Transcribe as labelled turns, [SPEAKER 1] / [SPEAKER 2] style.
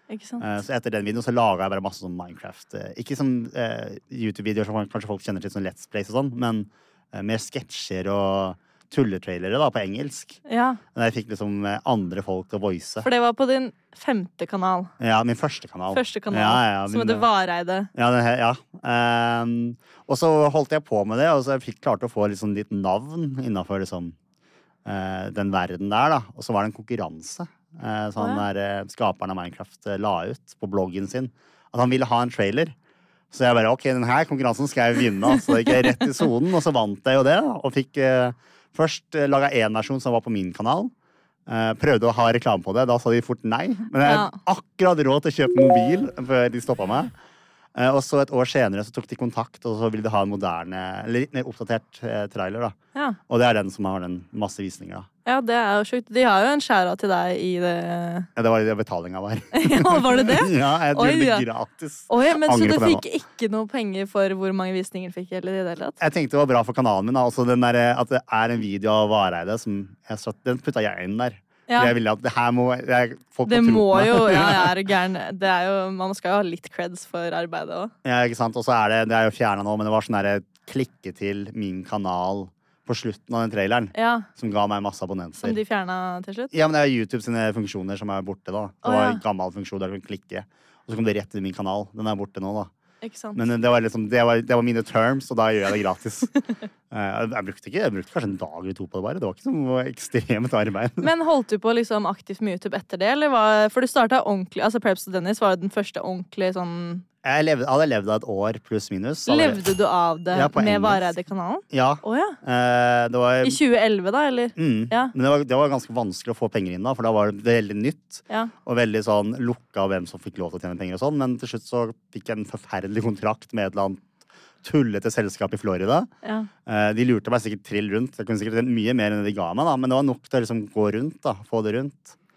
[SPEAKER 1] Ikke sant?
[SPEAKER 2] Eh, Så etter den videoen så laga jeg bare masse sånn Minecraft. eh, Ikke sånn eh, YouTube-videoer som kanskje folk kjenner til, sånn Let's Plays og sånn, men eh, mer sketsjer og tulletrailere, da, på engelsk.
[SPEAKER 1] Ja,
[SPEAKER 2] Men jeg fikk liksom eh, andre folk til å voice.
[SPEAKER 1] for det var på din femte kanal.
[SPEAKER 2] Ja, min første kanal.
[SPEAKER 1] Første kanal,
[SPEAKER 2] Ja, ja,
[SPEAKER 1] som
[SPEAKER 2] min-
[SPEAKER 1] heter Vareide.
[SPEAKER 2] Ja, den her, ja. Ehm, og så holdt jeg på med det, og så jeg fikk klarte å få liksom litt navn innafor liksom, eh, den verden der. da. Og så var det en konkurranse eh, som han
[SPEAKER 1] Å,
[SPEAKER 2] der, eh, skaperen av Minecraft eh, la ut på bloggen sin. At han ville ha en trailer. Så jeg bare ok, den her konkurransen skal jeg vinne. altså. Så gikk jeg rett i sonen, og så vant jeg jo det. da. Og fikk eh, først eh, laga én versjon som var på min kanal. Eh, prøvde å ha reklame på det, da sa de fort nei. Men jeg
[SPEAKER 1] Ja.
[SPEAKER 2] hadde akkurat råd til å kjøpe mobil før de stoppa meg. Eh, og så et år senere så tok de kontakt, og så ville de ha en moderne, eller litt mer oppdatert eh, trailer. da.
[SPEAKER 1] Ja.
[SPEAKER 2] Og det er den som har den masse visninger, da.
[SPEAKER 1] ja, det er jo sjukt. De har jo en skjæra til deg i det
[SPEAKER 2] Ja, det var det betalinga var.
[SPEAKER 1] Ja, var det det?
[SPEAKER 2] ja, jeg
[SPEAKER 1] Oi,
[SPEAKER 2] gjorde det
[SPEAKER 1] ja.
[SPEAKER 2] gratis.
[SPEAKER 1] Oi, men Så
[SPEAKER 2] Angrer
[SPEAKER 1] du
[SPEAKER 2] på det nå.
[SPEAKER 1] fikk ikke noe penger for hvor mange visninger du fikk? Eller i det hele tatt?
[SPEAKER 2] Jeg tenkte det var bra for kanalen min, da. Også den der, eh, at det er en video av Vareide som jeg satt, Den putta jeg inn der.
[SPEAKER 1] Ja.
[SPEAKER 2] For Jeg ville at det her må jeg, folk
[SPEAKER 1] Det
[SPEAKER 2] tro på
[SPEAKER 1] må
[SPEAKER 2] meg.
[SPEAKER 1] jo Ja, jeg er gæren. Det er jo, man skal jo ha litt creds for arbeidet òg.
[SPEAKER 2] Ja, ikke sant? Og så er det, det er jo fjerna nå, men det var sånn derre klikke til min kanal på slutten av den traileren.
[SPEAKER 1] Ja,
[SPEAKER 2] Som ga meg masse abonnenter.
[SPEAKER 1] som de fjerna til slutt.
[SPEAKER 2] Ja, men det er jo YouTube sine funksjoner som er borte, da. Det
[SPEAKER 1] Å,
[SPEAKER 2] var
[SPEAKER 1] ja.
[SPEAKER 2] en gammel funksjon der du kan klikke, og så kom det rett til min kanal. Den er borte nå, da.
[SPEAKER 1] Ikke sant?
[SPEAKER 2] Men det var, liksom, det var, det var mine terms, og da gjør jeg det gratis. Eh, jeg, brukte ikke, jeg brukte kanskje en dag eller to på det bare. Det var ikke noe ekstremt arbeid.
[SPEAKER 1] Men holdt du på liksom aktivt med YouTube etter det? Eller var, for du starta ordentlig altså Preps og Dennis var jo den første ordentlig sånn
[SPEAKER 2] Jeg levde, hadde levd av et år pluss minus. så hadde-
[SPEAKER 1] Levde du av det
[SPEAKER 2] Ja, på
[SPEAKER 1] med
[SPEAKER 2] engelsk.
[SPEAKER 1] Vareide-kanalen?
[SPEAKER 2] Ja.
[SPEAKER 1] Å ja.
[SPEAKER 2] eh, det var,
[SPEAKER 1] I 2011, da, eller?
[SPEAKER 2] mm,
[SPEAKER 1] Ja.
[SPEAKER 2] Men det var, det var ganske vanskelig å få penger inn da, for da var det veldig nytt.
[SPEAKER 1] Ja.
[SPEAKER 2] Og veldig sånn lukka hvem som fikk lov til å tjene penger og sånn. Men til slutt så fikk jeg en forferdelig kontrakt med et eller annet tullete selskap i Florida.
[SPEAKER 1] ja.
[SPEAKER 2] Eh, De lurte meg sikkert trill rundt. Jeg kunne sikkert tjent mye mer enn de ga meg, da, men det var nok til å liksom gå rundt. da, få det rundt.